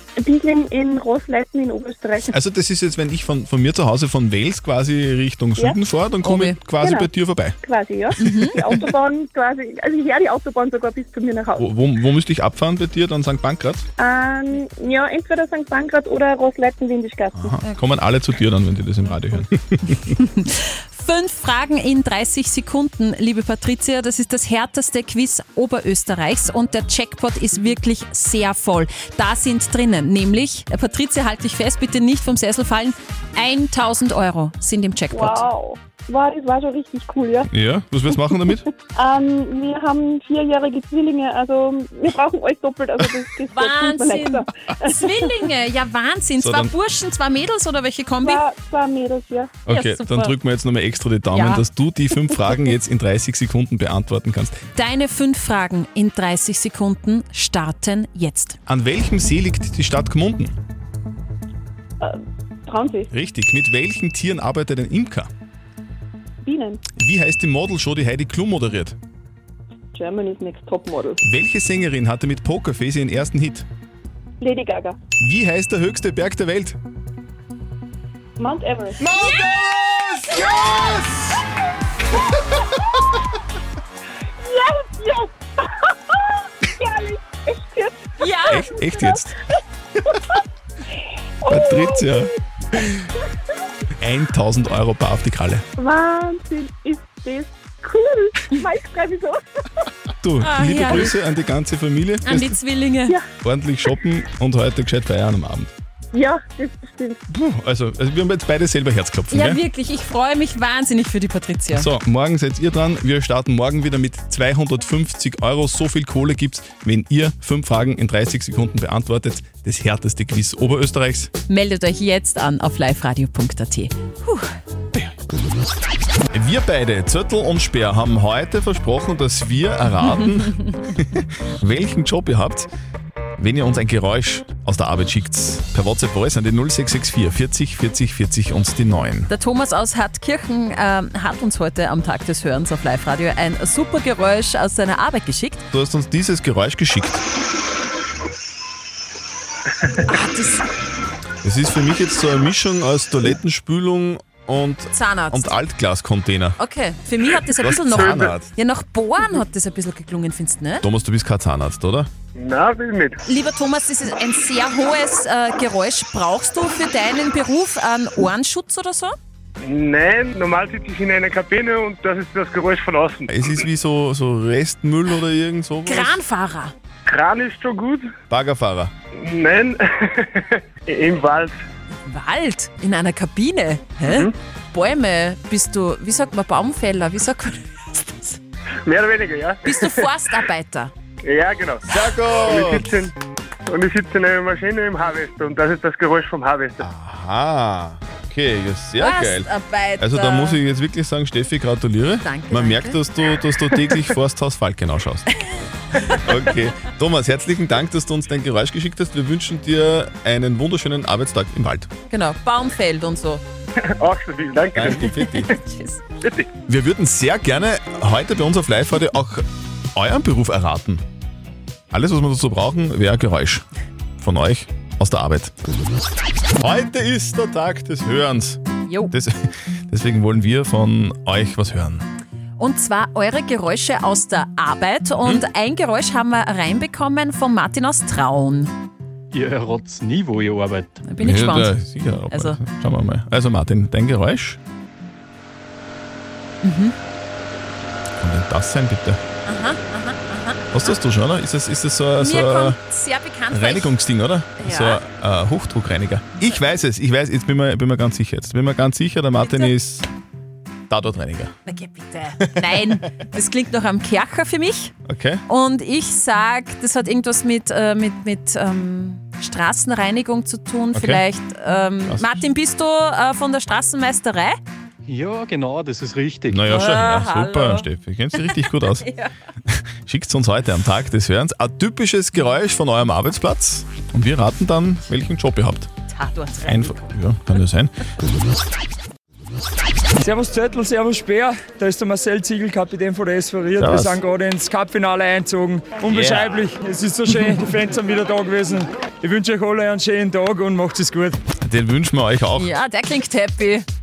Ein bisschen in Rosleiten in Oberösterreich. Also das ist jetzt, wenn ich von, von mir zu Hause von Wales quasi Richtung Süden fahre, dann komme Obi. ich quasi Genau. bei dir vorbei. Quasi, ja. Mhm. Die Autobahn quasi, also ich höre die Autobahn sogar bis zu mir nach Hause. Wo, wo, wo müsste ich abfahren bei dir? Dann St. Pankraz? Ähm, ja, entweder St. Pankrat oder Rosleiten-Windischgarten. Aha. Kommen alle zu dir dann, wenn die das im Radio hören. Fünf Fragen in 30 Sekunden, liebe Patricia. Das ist das härteste Quiz Oberösterreichs und der Jackpot ist wirklich sehr voll. Da sind drinnen, nämlich, äh, Patricia, halt dich fest, bitte nicht vom Sessel fallen, 1000 Euro sind im Jackpot. Wow. war, das war schon richtig cool, ja. Ja, was wirst du machen damit? Ähm, wir haben vierjährige Zwillinge, also wir brauchen euch doppelt. Also das, das Wahnsinn! Zwillinge, ja Wahnsinn. So, zwei dann- Burschen, zwei Mädels oder welche Kombi? Zwei, zwei Mädels, ja. Okay, super. dann drücken wir jetzt nochmal extra die Daumen, Ja. dass du die fünf Fragen jetzt in 30 Sekunden beantworten kannst. Deine fünf Fragen in 30 Sekunden starten jetzt. An welchem See liegt die Stadt Gmunden? Traunsee, Richtig. Mit welchen Tieren arbeitet ein Imker? Bienen. Wie heißt die Modelshow, die Heidi Klum moderiert? Germany's Next Topmodel. Welche Sängerin hatte mit Pokerface ihren ersten Hit? Lady Gaga. Wie heißt der höchste Berg der Welt? Mount Everest. Yes! Yes, yes! Herrlich, echt jetzt? Ja! Echt, echt jetzt? Patricia. 1000 Euro bar auf die Kralle. Wahnsinn, ist das cool! Mike, schreib ich so. Du, Ah, liebe ja. Grüße an die ganze Familie. An die Zwillinge. Ja, Ordentlich shoppen und heute gescheit feiern am Abend. ja das stimmt. Puh, also, also wir haben jetzt beide selber Herzklopfen. gell? wirklich. Ich freue mich wahnsinnig für die Patricia. So, morgen seid ihr dran. Wir starten morgen wieder mit 250 Euro. So viel Kohle gibt's, wenn ihr fünf Fragen in 30 Sekunden beantwortet. Das härteste Quiz Oberösterreichs. Meldet euch jetzt an auf liveradio.at. Wir beide, Zöttl und Speer, haben heute versprochen, dass wir erraten, welchen Job ihr habt, wenn ihr uns ein Geräusch aus der Arbeit schickt. Per WhatsApp Voice an die 0664 40 40 40 und die 9. Der Thomas aus Hartkirchen ähm, hat uns heute am Tag des Hörens auf Live-Radio ein super Geräusch aus seiner Arbeit geschickt. Du hast uns dieses Geräusch geschickt. Ah, Ah, Das ist für mich jetzt so eine Mischung aus Toilettenspülung und, Zahnarzt. und Altglascontainer. Okay, für mich hat das ein Was bisschen nach, Zahnarzt? ja, nach Bohren hat das ein bisschen geklungen, findest du, ne? Thomas, du bist kein Zahnarzt, oder? Na, will nicht. Lieber Thomas, das ist ein sehr hohes äh, Geräusch. Brauchst du für deinen Beruf einen Ohrenschutz oder so? Nein, normal sitze ich in einer Kabine und das ist das Geräusch von außen. Es ist wie so, so Restmüll oder irgend so. Kranfahrer. Kran ist schon gut. Baggerfahrer. Nein, im Wald. Wald in einer Kabine. Hä? Mhm. Bäume bist du, wie sagt man, Baumfäller? Wie sagt man das? Mehr oder weniger, ja. Bist du Forstarbeiter? Ja, genau. Und ich sitze in, und ich sitze in einer Maschine im Harvester und das ist das Geräusch vom Harvester. Aha, okay, ja, sehr geil. Forstarbeiter. Also da muss ich jetzt wirklich sagen, Steffi, gratuliere. Danke, Man danke. merkt, dass du, dass du täglich Forsthaus Falkenau schaust. Okay. Thomas, herzlichen Dank, dass du uns dein Geräusch geschickt hast. Wir wünschen dir einen wunderschönen Arbeitstag im Wald. Genau, Baumfeld und so. Auch so viel, danke. Danke, Fitti. Tschüss. Wir würden sehr gerne heute bei uns auf Live-Radio auch euren Beruf erraten. Alles, was wir dazu brauchen, wäre ein Geräusch von euch aus der Arbeit. Heute ist der Tag des Hörens. Jo. Des, deswegen wollen wir von euch was hören. Und zwar eure Geräusche aus der Arbeit. Und Mhm. ein Geräusch haben wir reinbekommen von Martin aus Traun. Ihr errotzt nie, wo ihr arbeitet. Bin ich gespannt. da- sicher. ob- Also. Schauen wir mal. Also Martin, dein Geräusch. Mhm. Kann denn das sein, bitte? Aha, aha, aha. Hast du das da schon, oder? Ist das, ist das so, ein- Mir so ein kommt sehr bekannt vor. Reinigungsding, oder? Ja. So ein äh, Hochdruckreiniger. Ich weiß es, ich weiß, jetzt bin mir, bin mir ganz sicher. Jetzt bin mir ganz sicher, der Martin ist Tatortreiniger. Na geh bitte. Nein, das klingt noch am Kercher für mich. Okay? Und ich sag, das hat irgendwas mit, äh, mit, mit ähm, Straßenreinigung zu tun. Okay. Vielleicht, ähm, Straßen- Martin, bist du äh, von der Straßenmeisterei? Ja, genau, das ist richtig. Naja, schon. Ah, Ja, super, hallo. Steffi. Kennst du richtig gut aus. Schickt uns heute am Tag des Hörens ein typisches Geräusch von eurem Arbeitsplatz und wir raten dann, welchen Job ihr habt. Einfach. Ja, kann ja sein. Servus Zettel, Servus Speer. Da ist der Marcel Ziegel, Kapitän von der SV Ried. Wir Servus. sind gerade ins Cup-Finale eingezogen. Unbeschreiblich. Es ist so schön, die Fans sind wieder da gewesen. Ich wünsche euch alle einen schönen Tag und macht es gut. Den wünschen wir euch auch. Ja, der klingt happy.